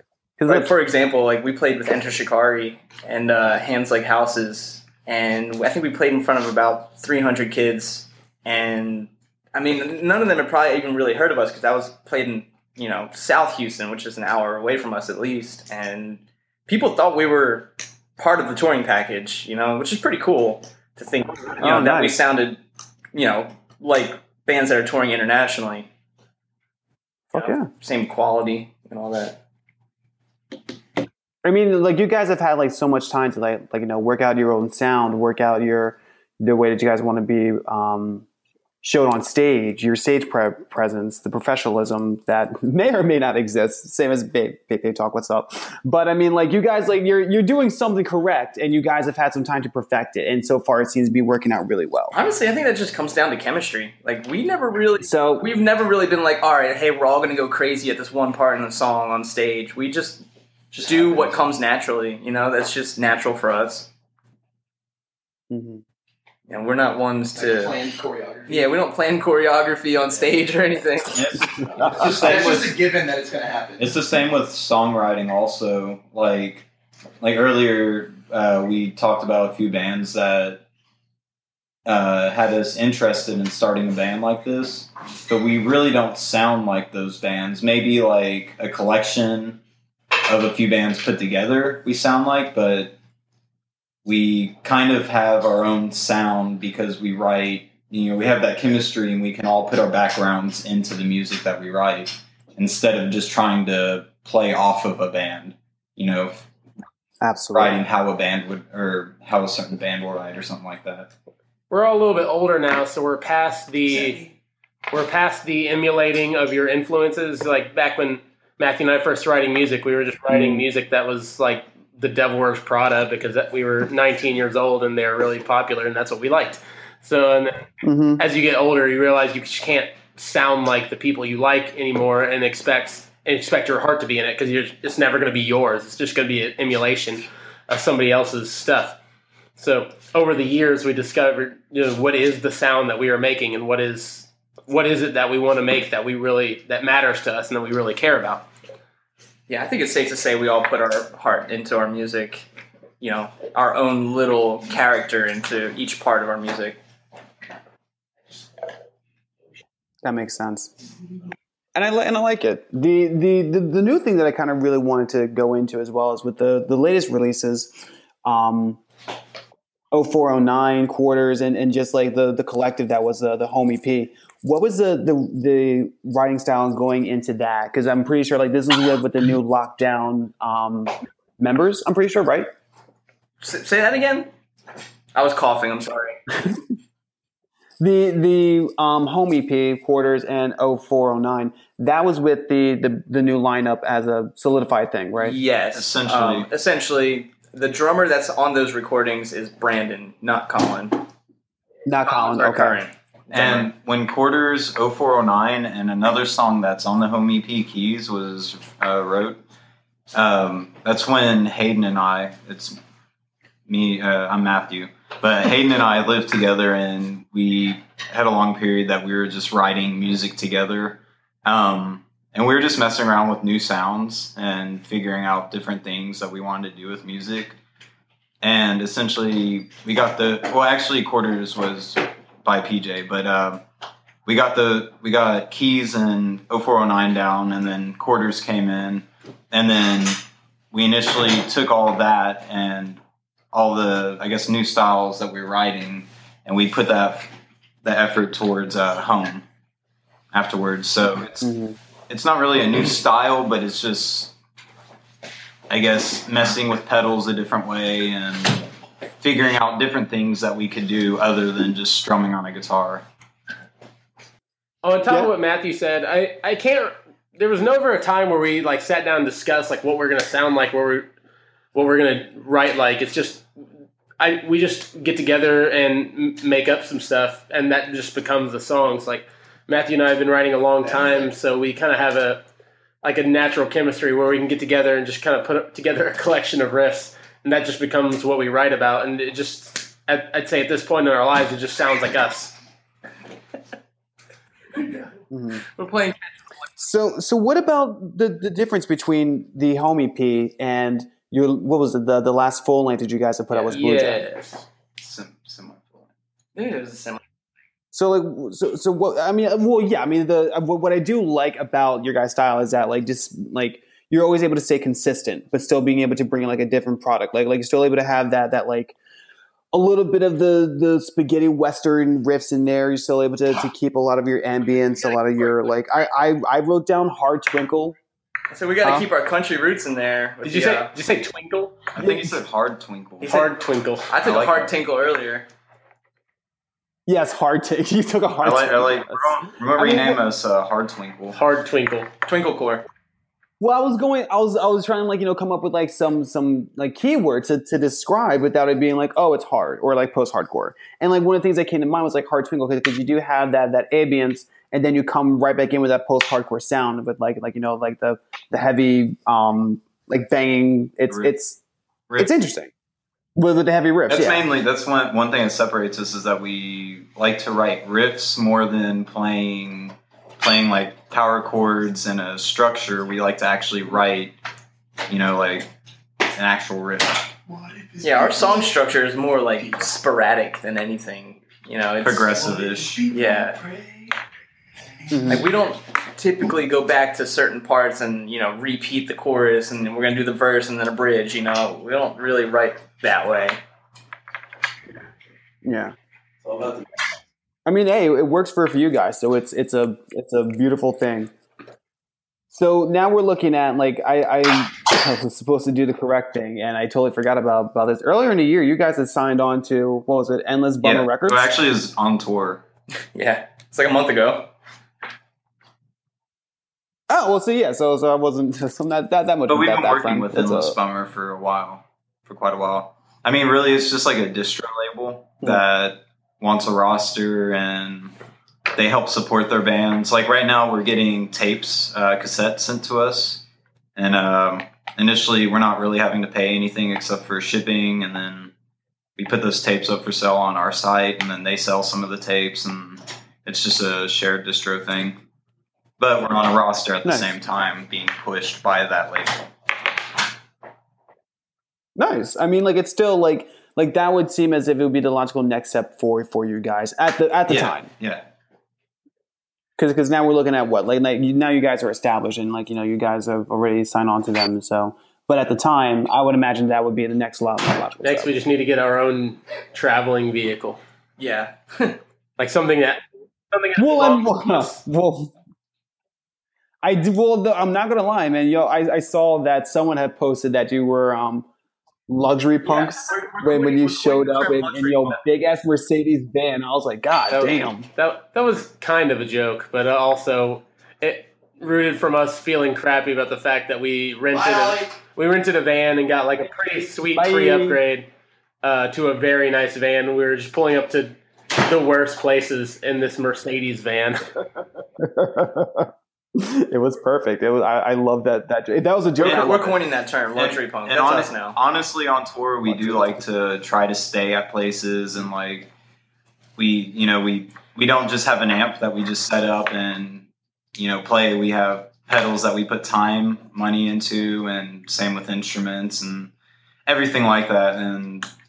because Like, for example, like we played with Enter Shikari and uh, Hands Like Houses, and I think we played in front of about 300 kids. And I mean, none of them had probably even really heard of us because that was played in you know South Houston, which is an hour away from us at least. And people thought we were part of the touring package, you know, which is pretty cool to think you know, Oh, that we nice. sounded you know like bands that are touring internationally, fuck yeah. same quality and all that. I mean, like you guys have had like so much time to like like you know work out your own sound, work out your the way that you guys want to be um, shown on stage, your stage pre- presence, the professionalism that may or may not exist. Same as Babe, Babe, Babe Talk, what's up? But I mean, like you guys, like you're you're doing something correct, and you guys have had some time to perfect it, and so far it seems to be working out really well. Honestly, I think that just comes down to chemistry. Like we never really So we've never really been like, all right, hey, we're all gonna go crazy at this one part in the song on stage. We just just do what comes naturally, you know, that's just natural for us. Mhm. And we're not ones to Planned choreography. Yeah, we don't plan choreography on stage or anything. It's, it's the It's same just with a given that it's going to happen. it's the same with songwriting. Also, like like earlier, uh, we talked about a few bands that uh, had us interested in starting a band like this, but we really don't sound like those bands. Maybe like a collection of a few bands put together, we sound like, but we kind of have our own sound because we write, you know, we have that chemistry and we can all put our backgrounds into the music that we write instead of just trying to play off of a band, you know, absolutely, writing how a band would or how a certain band will write or something like that. We're all a little bit older now, so we're past the we're past the emulating of your influences. Like back when Matthew and I first writing music, we were just writing music that was like the Devil Works Prada because that, we were 19 years old and they're really popular and that's what we liked. So and hmm as you get older, you realize you just can't sound like the people you like anymore and expect and expect your heart to be in it because you're it's never going to be yours. It's just going to be an emulation of somebody else's stuff. So over the years, we discovered you know, what is the sound that we are making and what is what is it that we want to make that we really that matters to us and that we really care about. Yeah, I think it's safe to say we all put our heart into our music, you know, our own little character into each part of our music. that makes sense. and I li- and I like it. The, the the the new thing that I kind of really wanted to go into as well is with the the latest releases, um, 0409 quarters and and just like the the collective that was uh, the the home EP. What was the the the writing style going into that? Because I'm pretty sure like this is with, with the new lockdown um, members. I'm pretty sure, right? S- say that again? I was coughing, I'm sorry. the the um, home EP quarters and 0409 that was with the, the the new lineup as a solidified thing, right? Yes. Essentially. Um, essentially, the drummer that's on those recordings is Brandon, not Colin. Not Colin. Colin's our okay. current. And when Quarters 0409 and another song that's on the Home EP Keys was uh, wrote, um, that's when Hayden and I, it's me, uh, I'm Matthew, but Hayden and I lived together and we had a long period that we were just writing music together. Um, and we were just messing around with new sounds and figuring out different things that we wanted to do with music. And essentially, we got the well. Actually, quarters was by PJ, but um, we got the we got keys and 0409 down, and then quarters came in, and then we initially took all of that and all the I guess new styles that we were writing, and we put that the effort towards uh, home afterwards. So it's Mhm. it's not really a new style, but it's just I guess messing with pedals a different way and figuring out different things that we could do other than just strumming on a guitar. Oh, on top Yeah. of what Matthew said, I, I can't. There was never a time where we like sat down and discussed like what we're gonna sound like, what we're what we're gonna write like. It's just I we just get together and m- make up some stuff, and that just becomes the songs. Like Matthew and I have been writing a long time, so we kind of have a like a natural chemistry where we can get together and just kind of put together a collection of riffs, and that just becomes what we write about. And it just I'd, I'd say at this point in our lives, it just sounds like us. Mhm. We're playing. So so what about the the difference between the home EP and your what was it the the last full length that you guys have put out was Blue Jay? Yes. Sim- similar. It was a similar. So like so so what I mean uh, well yeah I mean the uh, what what I do like about your guys style is that like just like you're always able to stay consistent but still being able to bring like a different product like like you're still able to have that that like a little bit of the the spaghetti western riffs in there you're still able to, to keep a lot of your ambience a lot of your like I I, I wrote down hard twinkle So we got to Huh? keep our country roots in there. with Did you the, say? uh, Did you say twinkle? I think he said hard twinkle. He said- Hard twinkle. I took I like a hard that. tinkle earlier. yes hard take you took a hard I like, I like, twinkle. remember I mean- you name us uh, hard twinkle. Hard twinkle. Twinkle core. Well, I was going. I was. I was trying to like you know come up with like some some like keywords to, to describe without it being like oh it's hard or like post hardcore. And like one of the things that came to mind was like hard twinkle because you do have that that ambience, and then you come right back in with that post hardcore sound with like like you know like the the heavy um like banging. It's Riff. it's Riff. it's interesting with, with the heavy riffs. That's yeah. mainly that's one one thing that separates us is that we like to write riffs more than playing playing like power chords and a structure. We like to actually write, you know, like an actual riff, Yeah, our song structure is more like sporadic than anything. You know, it's progressive-ish. Yeah. Mhm. Like we don't typically go back to certain parts and you know repeat the chorus and we're gonna do the verse and then a bridge. You know, we don't really write that way. yeah. It's all about the I mean, hey, it works for for you guys, so it's it's a it's a beautiful thing. So now we're looking at like I, I, I was supposed to do the correct thing, and I totally forgot about about this. Earlier in the year, you guys had signed on to what was it, Endless Bummer Yeah. Records? Who actually is on tour. Yeah, it's like a month ago. oh well, so yeah, so so I wasn't so not that that much. But we've that, been that working fun. with That's Endless a- Bummer for a while, for quite a while. I mean, really, it's just like a distro label Yeah. that wants a roster and they help support their bands. Like right now, we're getting tapes, uh, cassettes sent to us, and um, initially, we're not really having to pay anything except for shipping, and then we put those tapes up for sale on our site, and then they sell some of the tapes, and it's just a shared distro thing. But we're on a roster at the Nice. same time, being pushed by that label. Nice. I mean, like it's still like like that would seem as if it would be the logical next step for for you guys at the at the yeah, time. yeah. because because now we're looking at what like like you, now you guys are established and like you know you guys have already signed on to them so but at the time I would imagine that would be the next lo- logical Next, step. we just need to get our own traveling vehicle, Yeah, like something that something. that well, and, belongs to well, us. well I d- well the, I'm not gonna lie man yo I, I saw that someone had posted that you were um luxury punks when when you showed up in, in your big ass Mercedes van. I was like, God Oh. damn. That that was kind of a joke, but also it rooted from us feeling crappy about the fact that we rented a, we rented a van and got like a pretty sweet Bye. free upgrade uh, to a very nice van. We were just pulling up to the worst places in this Mercedes van. it was perfect. It was. I, I love that. That jo- that was a joke. Yeah, I We're, love we're it. coining that term, luxury punk. That's hone- us now. Honestly, on tour, we do like to try to stay at places and like we, you know, we we don't just have an amp that we just set up and you know play. We have pedals that we put time, money into, and same with instruments and everything like that. And